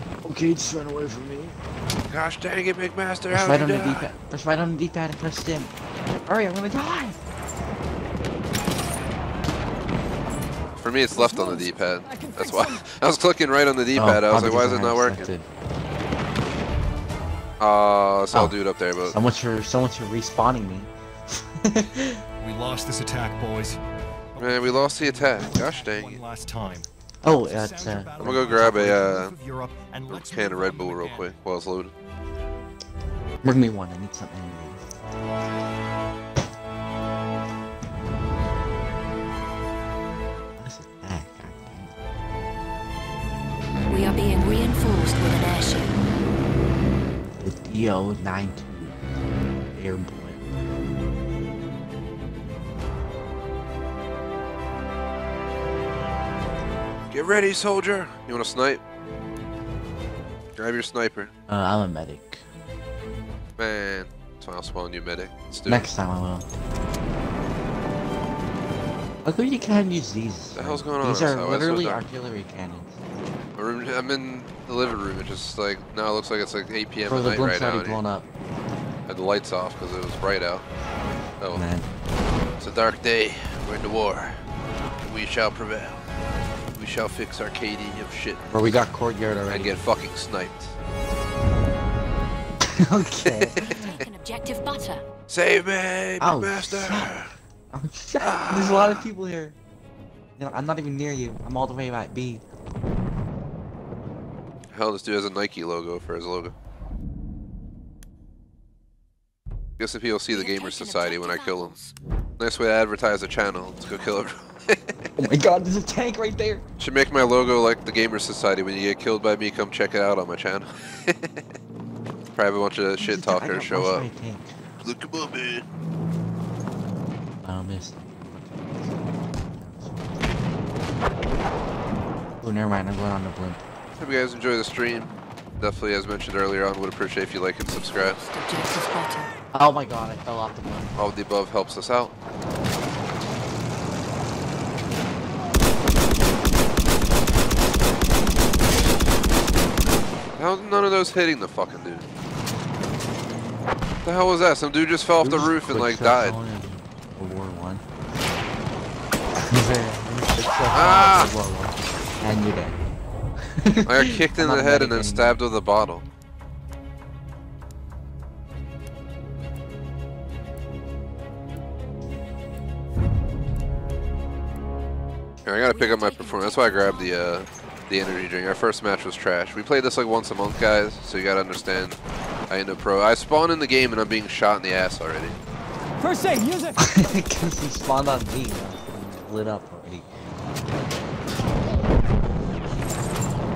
Okay, just run away from me. Gosh dang it, McMaster! Press How right did on you the die? D-pad. Press right on the D-pad and press stim. Hurry, I'm gonna die! For me, it's left on the D-pad. That's why I was clicking right on the D-pad. I was like, why is it not working? uh Oh, I'll do it up there, but So much for so for respawning me. We lost this attack, boys. man, we lost the attack. Gosh dang it! last time. oh, that's uh, I'm gonna go grab a uh, Europe let's can of Red Bull real quick while it's loading. bring me one. I need something. Anyway. What is that? God We are being reinforced with an airship. damn. The DO-92 airborne. Get ready, soldier! You wanna snipe? Grab your sniper. Uh, I'm a medic. Man, that's why I'll spawn you medic. Next time I will. Look, you can't use these. What The hell's going on These are outside? Why is it so literally artillery cannons. I'm in the living room. It just like now it looks like it's like 8 p.m. At night right now. blown up. Had the lights off because it was bright out. Oh, Man. it's a dark day. We're in the war. We shall prevail. We shall fix Arcadia of shit Bro, we got courtyard already. and get fucking sniped. okay. Taken objective butter. Save me, Oh, master! fuck. Oh, shit. Ah. There's a lot of people here. You know, I'm not even near you. I'm all the way at B. Hell, this dude has a Nike logo for his logo. Guess if he'll see the We Gamer Society when I kill him. apples. Nice way to advertise a channel. Let's go kill everyone. Oh my god, there's a tank right there. Should make my logo like the Gamer Society. When you get killed by me, come check it out on my channel. Probably a bunch of shit There's a tank. I talkers show up. by a tank. Look at me. Oh, missed. Oh, never mind. I'm going on the blimp. Hope you guys enjoy the stream. Definitely, as mentioned earlier on, would appreciate if you like and subscribe. Oh my god, I fell off the blimp. All of the above helps us out. How's none of those hitting the fucking dude? What the hell was that? Some dude just fell off the roof and like died. World War One. Ah! World War One. And you're dead. I got kicked in the head and then stabbed with a bottle. Here, I gotta pick up my performance. That's why I grabbed the uh, the energy drink. Our first match was trash. We play this like once a month, guys, so you gotta understand. I end up pro. I spawn in the game and I'm being shot in the ass already. First aid, use it! Because he spawned on me. and I was getting lit up already.